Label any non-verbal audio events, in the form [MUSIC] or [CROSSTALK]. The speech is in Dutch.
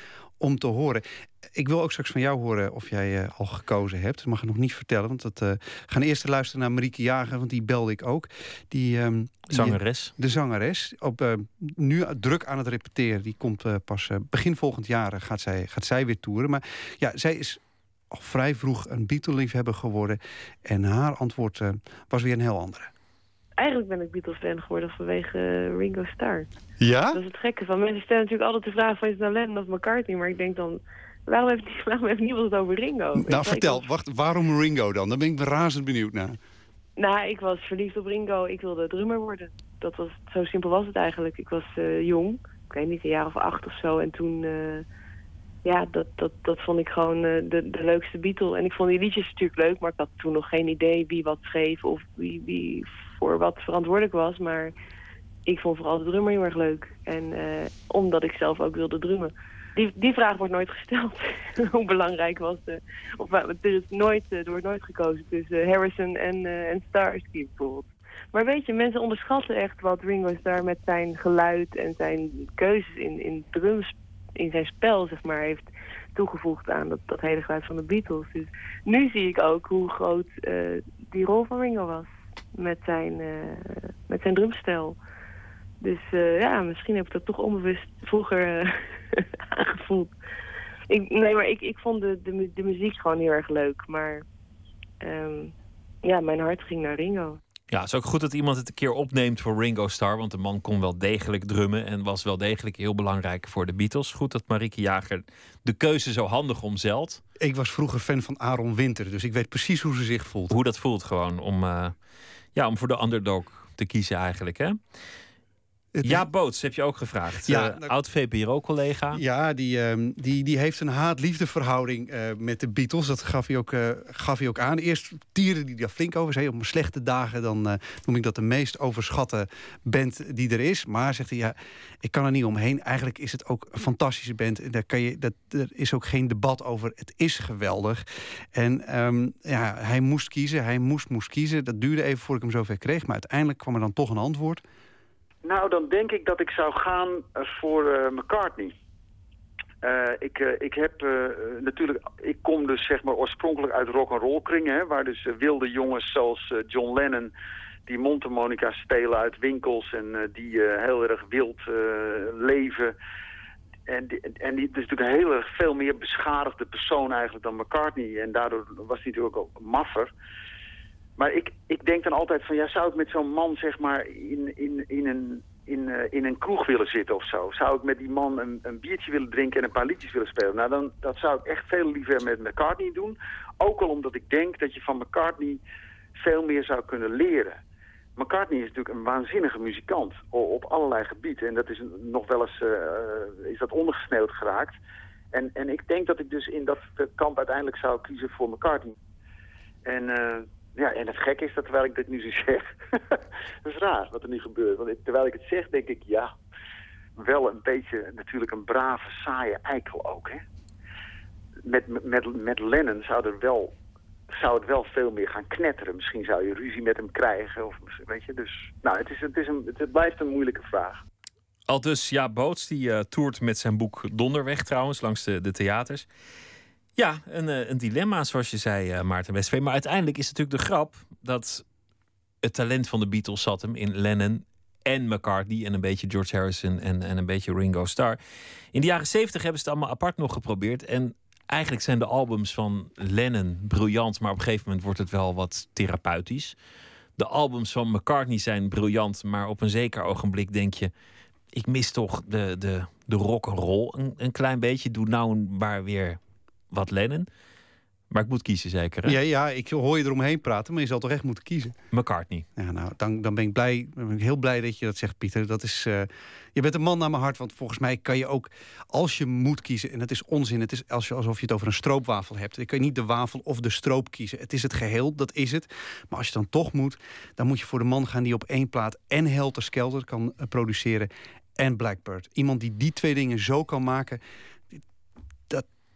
om te horen. Ik wil ook straks van jou horen of jij eh, al gekozen hebt. Dat mag ik nog niet vertellen, want dat, eh, we gaan eerst luisteren naar Marieke Jager, want die belde ik ook. Die, ehm, die- Zangeres. de zangeres. Op, eh, nu druk aan het repeteren. Die komt eh, pas eh, begin volgend jaar eh, gaat, zij, gaat zij weer toeren. Maar ja, zij is al vrij vroeg een Beatle-liefhebber geworden. En haar antwoord eh, was weer een heel andere. Eigenlijk ben ik Beatles-fan geworden vanwege Ringo Starr. Ja? Dat is het gekke van. Mensen stellen natuurlijk altijd de vraag van is het nou Lennon of McCartney? Maar ik denk dan, waarom heeft, [LAUGHS] waarom heeft niemand het over Ringo? Nou, ik vertel, was- wacht, waarom Ringo dan? Daar ben ik razend benieuwd naar. nou, ik was verliefd op Ringo. Ik wilde drummer worden. Dat was, zo simpel was het eigenlijk. Ik was eh, jong. Ik weet niet, een jaar of acht of zo. En toen, eh, ja, dat, dat, dat vond ik gewoon eh, de, de leukste Beatle. En ik vond die liedjes natuurlijk leuk, maar ik had toen nog geen idee wie wat schreef of wie, wie voor wat verantwoordelijk was. Maar ik vond vooral de drummer heel erg leuk. En eh, omdat ik zelf ook wilde drummen. Die, die vraag wordt nooit gesteld. [LAUGHS] Hoe belangrijk was de... Of, wa- er, is nooit, eh, er wordt nooit gekozen tussen Harrison en, eh en Starsky bijvoorbeeld. Maar weet je, mensen onderschatten echt wat Ringo Starr met zijn geluid en zijn keuzes in, in drums, in zijn spel, zeg maar, heeft toegevoegd aan dat, dat hele geluid van de Beatles. Dus nu zie ik ook hoe groot eh, die rol van Ringo was met zijn, eh, met zijn drumstijl. Dus eh, ja, misschien heb ik dat toch onbewust vroeger eh, [LAUGHS] aangevoeld. Ik, nee, maar ik, ik vond de, de, de muziek gewoon heel erg leuk. Maar ehm, ja, mijn hart ging naar Ringo. Ja, het is ook goed dat iemand het een keer opneemt voor Ringo Starr. Want de man kon wel degelijk drummen en was wel degelijk heel belangrijk voor de Beatles. Goed dat Marieke Jager de keuze zo handig omzeilt. Ik was vroeger fan van Aaron Winter, dus ik weet precies hoe ze zich voelt. Hoe dat voelt gewoon om, eh, ja, om voor de underdog te kiezen eigenlijk. Hè? Ja, Boots heb je ook gevraagd. Ja, Ja, oud VPRO-collega. Ja, die, ehm, die, die heeft een haat-liefde verhouding eh, met de Beatles. Dat gaf hij, ook, eh, gaf hij ook aan. Eerst tierde hij daar flink over. Zei, op mijn slechte dagen dan eh, noem ik dat de meest overschatte band die er is. Maar zegt hij, ja, ik kan er niet omheen. Eigenlijk is het ook een fantastische band. En Daar kan je, dat, er is ook geen debat over. Het is geweldig. En ehm, ja, hij moest kiezen. Hij moest, moest kiezen. Dat duurde even voordat ik hem zover kreeg. Maar uiteindelijk kwam er dan toch een antwoord. Nou, dan denk ik dat ik zou gaan eh, voor eh, McCartney. Eh, ik, ik heb natuurlijk, ik kom dus zeg maar oorspronkelijk uit rock and roll kringen, hè, waar dus wilde jongens zoals John Lennon die mondharmonica spelen uit winkels en die heel erg wild leven. En, die, en die is natuurlijk een heel erg veel meer beschadigde persoon eigenlijk dan McCartney. En daardoor was hij natuurlijk ook maffer. Maar ik, ik denk dan altijd van, ja, zou ik met zo'n man zeg maar in, in, in, een, in, eh, in een kroeg willen zitten of zo? Zou ik met die man een, een biertje willen drinken en een paar liedjes willen spelen? Nou, dan, dat zou ik echt veel liever met McCartney doen. Ook al omdat ik denk dat je van McCartney veel meer zou kunnen leren. McCartney is natuurlijk een waanzinnige muzikant op allerlei gebieden. En dat is nog wel eens eh, is dat ondergesneeuwd geraakt. En, en ik denk dat ik dus in dat kamp uiteindelijk zou kiezen voor McCartney. En, eh, ja, en het gekke is dat terwijl ik dit nu zo [LAUGHS] zeg... dat is raar wat er nu gebeurt. Want terwijl ik het zeg, denk ik, ja... wel een beetje natuurlijk een brave, saaie eikel ook, hè. Met, met, met Lennon zou, er wel, zou het wel veel meer gaan knetteren. Misschien zou je ruzie met hem krijgen, of weet je. Dus, nou, het, is, het, is een, het blijft een moeilijke vraag. Al dus ja, Boots, die eh, toert met zijn boek Donderweg trouwens, langs de, de theaters. Ja, een, eh, een dilemma, zoals je zei, eh, Maarten Westveen. Maar uiteindelijk is natuurlijk de grap dat het talent van de Beatles zat hem in Lennon en McCartney en een beetje George Harrison en, en een beetje Ringo Starr. In de jaren zeventig hebben ze het allemaal apart nog geprobeerd. En eigenlijk zijn de albums van Lennon briljant, maar op een gegeven moment wordt het wel wat therapeutisch. De albums van McCartney zijn briljant, maar op een zeker ogenblik denk je, ik mis toch de, de, de rock and roll een, een klein beetje. Doe nou maar weer wat Lennon. Maar ik moet kiezen zeker, hè? Ja, ja, ik hoor je eromheen praten, maar je zal toch echt moeten kiezen. McCartney. Ja, nou, dan, dan ben ik blij, ben ik heel blij dat je dat zegt, Pieter. Dat is, eh, je bent een man naar mijn hart, want volgens mij kan je ook, als je moet kiezen, en het is onzin, het is als je, alsof je het over een stroopwafel hebt. Dan kan je niet de wafel of de stroop kiezen. Het is het geheel, dat is het. Maar als je dan toch moet, dan moet je voor de man gaan die op één plaat en Helter Skelter kan eh, produceren en Blackbird. Iemand die die twee dingen zo kan maken, dat,